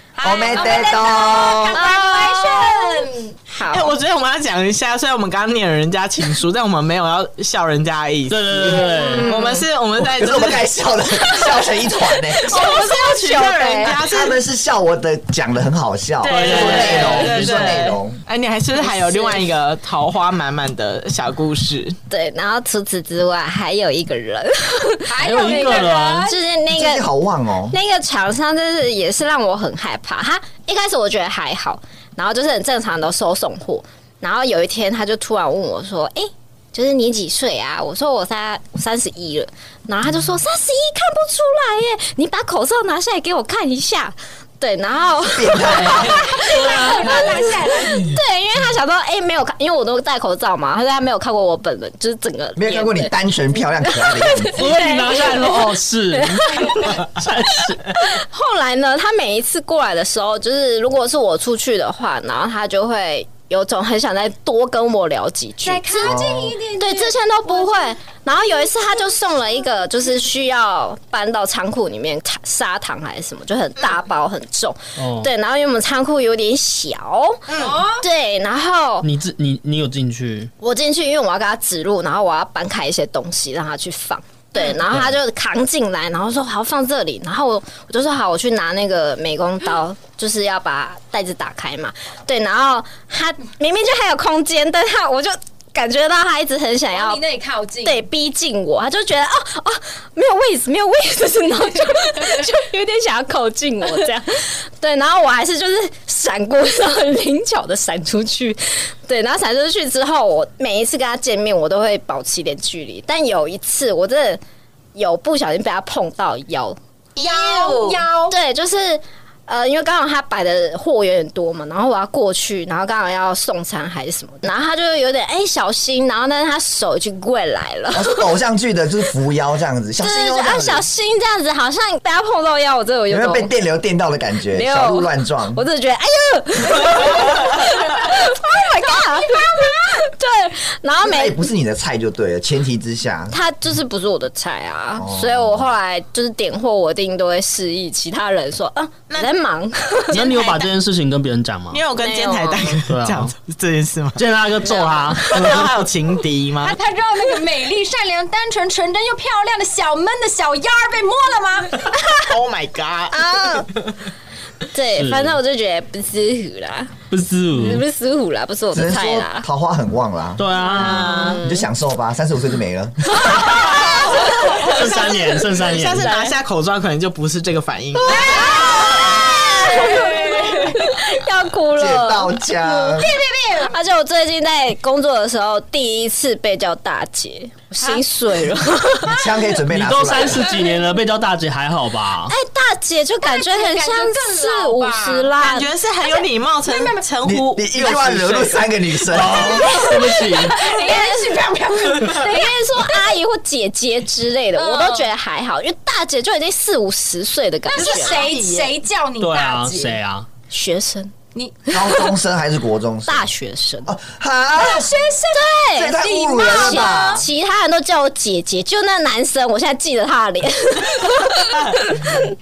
我没得到。 ，congratulation！好哎、，我觉得我们要讲一下，虽然我们刚刚念了人家情书，但我们没有要笑人家的意思。对对对对对，我们是，我们在可就是是我们该笑的，笑成一团 呢。我们是要取笑人家，是他们是笑我的讲的很好笑，对说内容，对对你说内容。哎，你还是不是还有另外一个桃花满满的小故事？对，然后除此之外还有一个人，还有一个人就是你那哎最近个好旺哦，那个厂商真是也是让我很害怕。他一开始我觉得还好，然后就是很正常的收送货，然后有一天他就突然问我说：“诶，就是你几岁啊？”我说我三三十一了，然后他就嗯说：“三十一看不出来耶，你把口罩拿下来给我看一下。”嗯对，然后变态。拿下来，对，因为他想说，诶，没有看，因为我都戴口罩嘛，他说他没有看过我本人，就是整个没有看过你脸单纯漂亮可爱的样子， 我问你拿下来说哦是，算是后来呢，他每一次过来的时候，就是如果是我出去的话，然后他就会有种很想再多跟我聊几句。再靠近一点点。对，之前都不会。然后有一次，他就送了一个，就是需要搬到仓库里面糖砂糖还是什么，就很大包很重。哦。对，然后因为我们仓库有点小，哦，对，然后你自你你有进去，我进去，因为我要给他指路，然后我要搬开一些东西让他去放。对，然后他就扛进来，然后说好放这里，然后我我就说好，我去拿那个美工刀，就是要把袋子打开嘛。对，然后他明明就还有空间，但他我就感觉到他一直很想往要你那里靠近。对逼近我，他就觉得哦哦没有位置，没有位置，然后就 就有点想要靠近我这样。对，然后我还是就是闪过，然后很灵巧的闪出去。对，然后闪出去之后，我每一次跟他见面，我都会保持一点距离。但有一次，我真的有不小心被他碰到腰，腰腰，对，就是呃，因为刚好他摆的货有点多嘛，然后我要过去，然后刚好要送餐还是什么，然后他就有点哎、小心，然后但是他手已经跪来了。我说偶像剧的就是扶腰这样子，小对心对哦对，这啊，样子小，心这样子，好像被他碰到腰，我真的有有没有被种，电流电到的感觉？没有小鹿乱撞，我真的觉得，哎呦，Oh my god！对，然后那也每不是你的菜就对了。前提之下，他就是不是我的菜啊，哦所以我后来就是点货，我一定都会示意其他人说，啊，我在忙。那你有把这件事情跟别人讲吗你？有跟监台大哥讲这件事吗？见到他就揍他，他知道他有情敌吗他？他知道那个美丽、善良、单纯、纯真又漂亮的小闷的小丫儿被摸了吗？ Oh my god！ 对，是反正我就觉得不舒服啦，不是不？是舒服啦，不是我只的能菜说啦。桃花很旺啦，对啊，你就享受吧。三十五岁就没了，剩三年，剩三下年次，拿下口罩，可能就不是这个反应。啊 要哭借了到。家。 而且我最近在工作的时候，第一次被叫大姐，我心碎了。你枪可以准备你拿出都来三。十几年了，被叫大姐还好吧哎？，大姐就感觉很像四五十啦感，觉是很有礼貌，称称你呼你一句话惹怒三个女生，对不起，你也哎是飘飘， 应该说阿姨或姐姐之类的，我都觉得还好，因为大姐就已经四五十岁的感那觉是。谁谁叫你对大啊，姐？谁啊？学生，你高中生还是国中生？大学生。哦，哈，学生这也对，太侮辱了吧！其他人都叫我姐姐，就那男生，我现在记得他的脸。